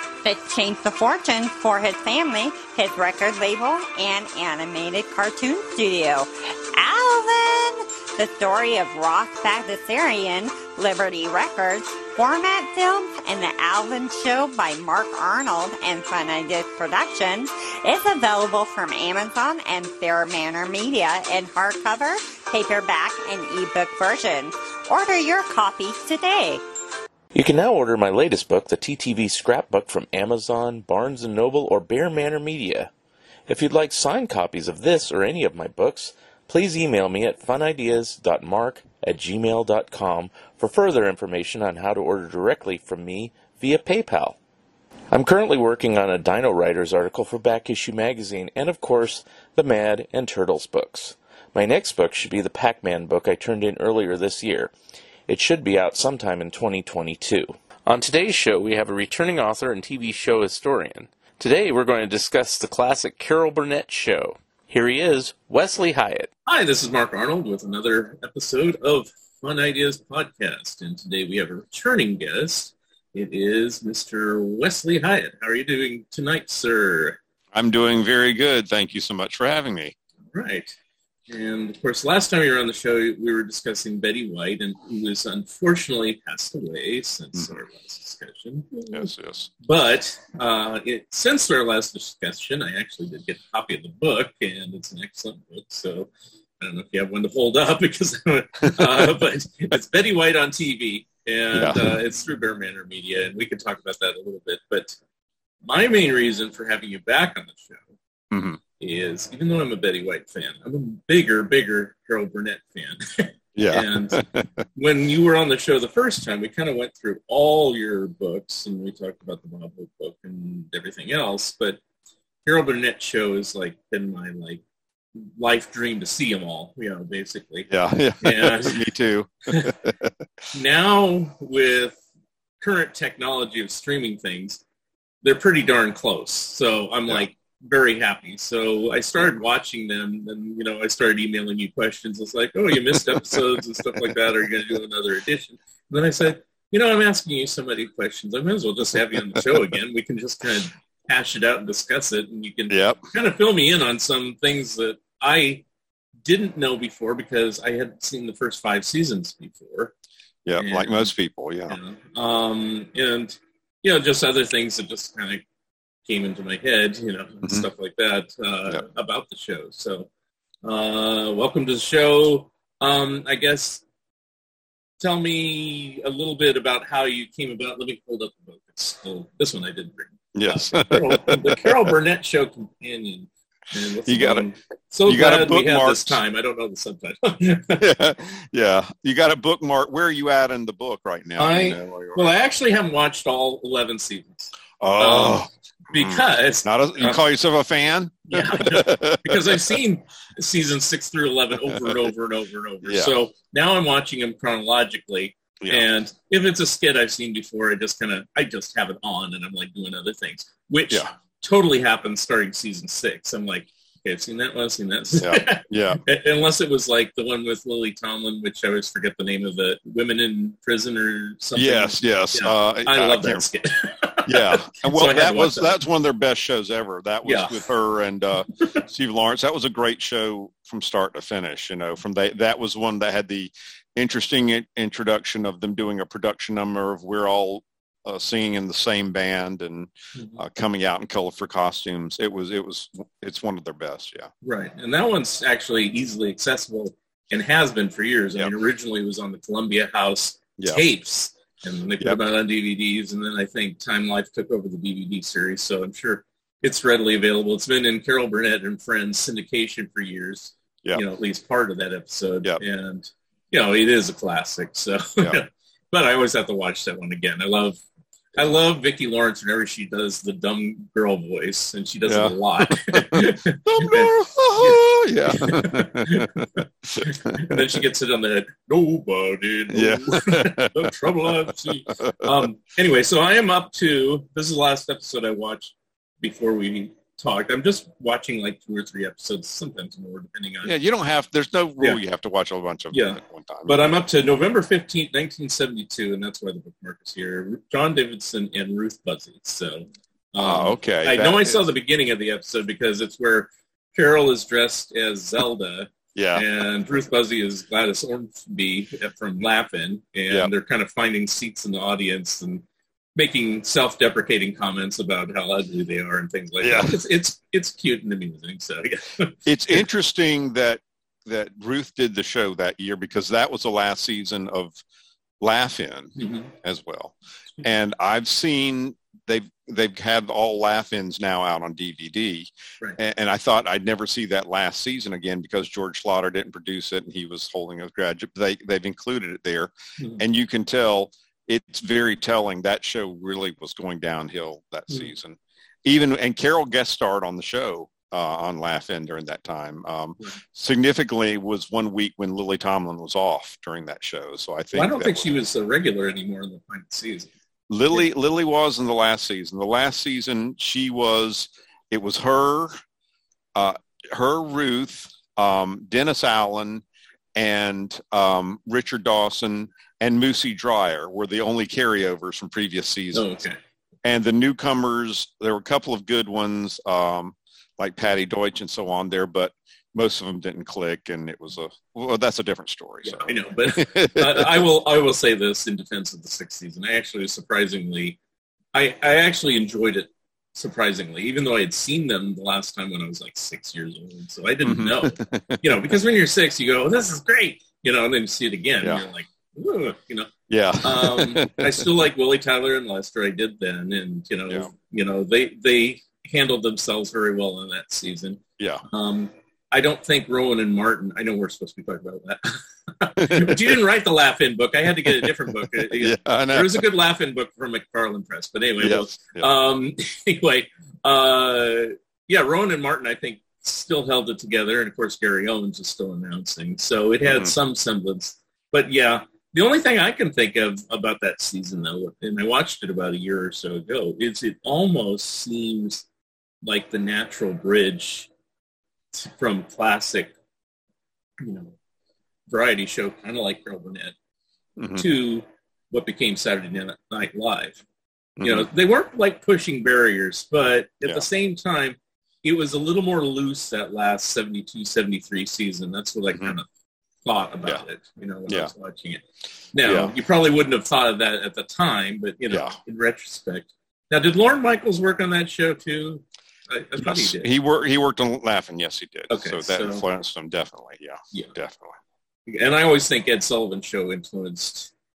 This changed the fortune for his family, his record label, and animated cartoon studio. Alvin! The story of Ross Bagdasarian, Liberty Records, Format Films, and The Alvin Show by Mark Arnold and Fun Ideas Productions is available from Amazon and Bear Manor Media in hardcover, paperback, and ebook versions. Order your copies today. You can now order my latest book, The TTV Scrapbook, from Amazon, Barnes & Noble, or Bear Manor Media. If you'd like signed copies of this or any of my books, please email me at funideas.mark at gmail.com for further information on how to order directly from me via PayPal. I'm currently working on a Dino-Riders article for Back Issue Magazine and, of course, the Mad and Turtles books. My next book should be the Pac Man book I turned in earlier this year. It should be out sometime in 2022. On today's show, we have a returning author and TV show historian. Today, we're going to discuss the classic Carol Burnett show. Here he is, Wesley Hyatt. Hi, this is Mark Arnold with another episode of Fun Ideas Podcast. And today we have a returning guest. It is Mr. Wesley Hyatt. How are you doing tonight, sir? I'm doing very good. Thank you so much for having me. Right. And of course, last time you were on the show, we were discussing Betty White, and who has unfortunately passed away since Mhm. our last discussion. Yes, yes. But uh, it, since our last discussion, I actually did get a copy of the book, and it's an excellent book. So I don't know if you have one to hold up because, uh, but it's Betty White on TV, and Yeah. uh, it's through Bear Manor Media, and we can talk about that a little bit. But my main reason for having you back on the show Mhm. is, even though I'm a Betty White fan, I'm a bigger, bigger Carol Burnett fan. Yeah. And when you were on the show the first time, we kind of went through all your books and we talked about the Bob Hope book and everything else. But Carol Burnett show has like been my like life dream to see them all, you know, basically. yeah. Yeah. Me too. Now with current technology of streaming things, they're pretty darn close. So I'm Yeah. like very happy. So I started watching them and, you know, I started emailing you questions. It's like, oh, you missed episodes and stuff like that. Are you going to do another edition? And then I said, you know, I'm asking you so many questions. I might as well just have you on the show again. We can just kind of hash it out and discuss it. And you can Yep. kind of fill me in on some things that I didn't know before because I hadn't seen the first five seasons before. Yeah. Yeah. Like most people. Yeah. know. Um, and, you know, just other things that just kind of came into my head, you know, and Mhm. stuff like that uh, Yep. about the show. So uh, welcome to the show. Um, I guess tell me a little bit about how you came about. Let me hold up the book. It's, oh, this one I did bring. Yes. Carol, the Carol Burnett Show Companion. And You got one? So you got it glad we have this time. I don't know the subtitle. yeah. You got a bookmark. Where are you at in the book right now? I- You know, where you well, I actually haven't watched all 11 seasons. oh, um, because not a, you call yourself a fan? Yeah, because I've seen season six through eleven over and over and over and over. Yeah. So now I'm watching them chronologically, yeah. and if it's a skit I've seen before, I just kind of I just have it on, and I'm like doing other things, which Yeah. Totally happened starting season six. I'm like, okay, I've seen that one, I've seen that. Yeah. yeah. Unless it was like the one with Lily Tomlin, which I always forget the name of the women in prison or something. Yes. Yes. Yeah. Uh, I love can't that skit. Yeah, and well, So that was that. that's one of their best shows ever. That was Yeah. with her and uh, Steve Lawrence. That was a great show from start to finish. You know, from that that was one that had the interesting introduction of them doing a production number of we're all uh, singing in the same band and uh, coming out in colorful costumes. It was it was it's one of their best. Yeah, Right, and that one's actually easily accessible and has been for years. I Yep. mean, originally it was on the Columbia House yeah, tapes, and they put Yep. them out on DVDs, and then I think Time Life took over the DVD series, so I'm sure it's readily available. It's been in Carol Burnett and Friends syndication for years. Yep. You know, at least part of that episode, Yep. and you know, it is a classic. So, Yep. but I always have to watch that one again. I love. I love Vicki Lawrence whenever she does the dumb girl voice, and she does Yeah. it a lot. dumb girl, yeah, and then she gets it on the head. Nobody knows yeah. the trouble I've seen. Um, anyway, so I am up to this is the last episode I watched before we talked. I'm just watching like two or three episodes, sometimes more, depending on. Yeah, you don't have. There's no rule Yeah. you have to watch a bunch of Yeah. them at one time. But I'm up to November 15th, 1972, and that's why the bookmark is here. John Davidson and Ruth Buzzi. So um, oh, okay. I know That I saw the beginning of the episode because it's where Carol is dressed as Zelda Yeah, and Ruth Buzzi is Gladys Ormsby from Laugh-In, and Yep. they're kind of finding seats in the audience and making self-deprecating comments about how ugly they are and things like Yeah. that. It's, it's it's cute and amusing. So yeah, it's interesting that that Ruth did the show that year because that was the last season of Laugh In Mhm. as well, and I've seen they've they've had all Laugh-Ins now out on DVD, Right. and, and I thought I'd never see that last season again because George Schlatter didn't produce it and he was holding a graduate. They they've included it there, Mhm. and you can tell it's very telling that show really was going downhill that Mhm. season. Even and Carol guest starred on the show uh, on Laugh In during that time. Um, Right. Significantly was one week when Lily Tomlin was off during that show. So I think Well, I don't think she was a regular anymore in the final season. Lily Lily was in the last season. The last season she was it was her uh her Ruth, um, Dennis Allen and um, Richard Dawson and Moosie Drier were the only carryovers from previous Oh, seasons. okay. And the newcomers, there were a couple of good ones, um, like Patty Deutsch and so on there, but most of them didn't click, and it was a well. That's a different story. Yeah, So I know, but uh, I will I will say this in defense of the sixth season. I actually surprisingly, I I actually enjoyed it surprisingly, even though I had seen them the last time when I was like six years old. So I didn't Mhm. know, you know, because when you're six, you go, oh, "This is great," you know, and then you see it again, Yeah. and you're like, you know. yeah, Um, I still like Willie Tyler and Lester. I did then, and you know, Yeah. you know, they they handled themselves very well in that season. yeah, Um, I don't think Rowan and Martin. I know we're supposed to be talking about that, but you didn't write the Laugh-In book. I had to get a different book. yeah, I know. There was a good Laugh-In book from McFarland Press, but anyway, Yes, yeah. um, anyway, uh, yeah, Rowan and Martin, I think, still held it together, and of course Gary Owens is still announcing, so it had Mhm. some semblance. But yeah, the only thing I can think of about that season, though, and I watched it about a year or so ago, is it almost seems like the natural bridge from classic, you know, variety show, kind of like Carol Burnett, Mhm, to what became Saturday Night Live mhm. you know they weren't like pushing barriers but at Yeah. the same time it was a little more loose that last 72 73 season that's what i Mhm. kind of thought about it you know when i was watching it now Yeah. you probably wouldn't have thought of that at the time but you know Yeah. in retrospect now did Lorne michaels work on that show too i, I thought Yes, he did he worked. He worked on Laugh-In. Yes, he did. Okay, so that so- influenced him definitely. Yeah, Yeah. definitely. and i always think ed Sullivan's show influenced